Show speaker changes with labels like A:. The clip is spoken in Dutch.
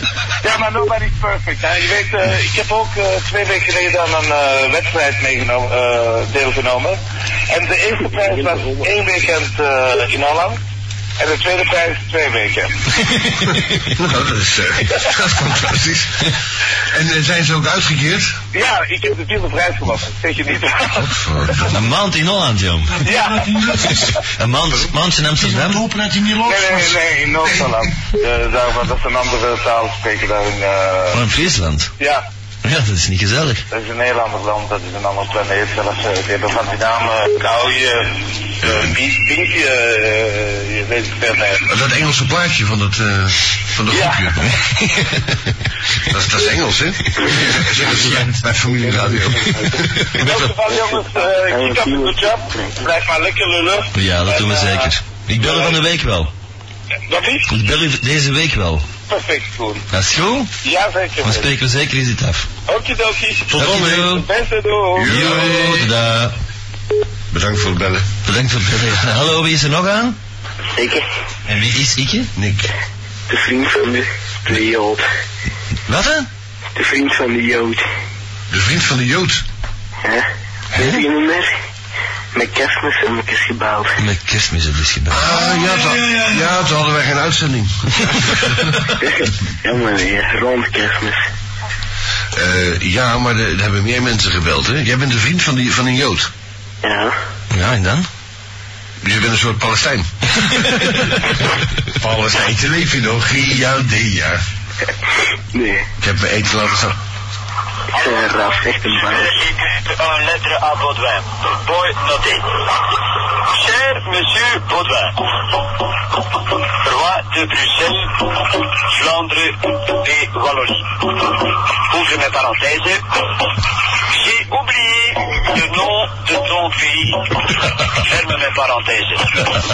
A: Ja, maar nobody's perfect. Hè. Je weet, eh, ik heb ook eh, twee weken geleden aan een eh, wedstrijd meegenomen, eh, deelgenomen. En de eerste prijs was één weekend eh, in Holland. En de tweede prijs twee weken.
B: nou, dat is, eh, dat is fantastisch. En eh, zijn ze ook uitgekeerd?
A: Ja, ik heb de vierde prijs gewonnen. Weet je niet?
C: Een maand in Holland, jong.
B: nou,
A: ja.
C: Een maand, maand in
D: Het
C: Amsterdam.
D: hopen dat hij niet los
A: Nee, nee, nee, in Noord-Holland. Eh, daar, maar dat is een andere taal spreken daar in... eh,
C: Maar Oh, in Friesland.
A: ja,
C: Ja, dat is niet gezellig.
A: dat is een heel ander land, dat is een ander planeet. Zelfs, eh, die hebben van die namen Kouwje, eh, Bie- Bietje, eh, je weet het veel meer.
B: Dat Engelse plaatje van dat, eh, van dat
A: Ja.
B: groepje. dat, is- dat is Engels, hè? Zeggen ze bij- bij Familie Radio.
A: In elk geval jongens, eh, keep up the good job. Blijf maar lekker lullen.
C: Ja, dat doen we
A: En, eh,
C: zeker. Ik bel u van de week wel.
A: Dat is
C: Ik bel u deze week wel.
A: perfect, Koen.
C: Dat is goed.
A: Ja, zeker.
C: Dan spreken we zeker eens dit af.
A: Okidoki.
C: Tot
A: De
C: volgende.
A: beste doei.
C: Jo, tada.
B: Bedankt voor het bellen.
C: Bedankt voor het bellen. Hallo, wie is er nog aan? Ikke. En wie is Ikke?
B: Nick.
E: De vriend van de, de Jood.
C: Wat hè?
E: De vriend van de Jood.
B: De vriend van de Jood.
E: Hè? Weet je niet meer? Met kerstmis heb ik eens gebouwd.
F: Hm.
C: Met kerstmis heb ik dus gebeld.
B: Ah, ja, toen, ja, toen hadden wij geen uitzending.
E: ja meneer, rond kerstmis.
B: Eh, ja, maar er er hebben meer mensen gebeld, hè? Jij bent de vriend van, die, van een Jood.
E: Ja.
C: Ja, en dan?
B: Dus je bent een soort Palestijn. Palestijnse leef je nog? Giudea.
E: Nee.
B: Ik heb mijn eten laten staan.
E: Ik ben een ras, echt een barretje.
F: un lettre à Baudouin. Boy, notez. Cher Monsieur Baudouin, roi de Bruxelles, Flandre et Wallonie. Ouvre mes parenthèses. J'ai oublié le nom de ton pays. Ferme mes parenthèses.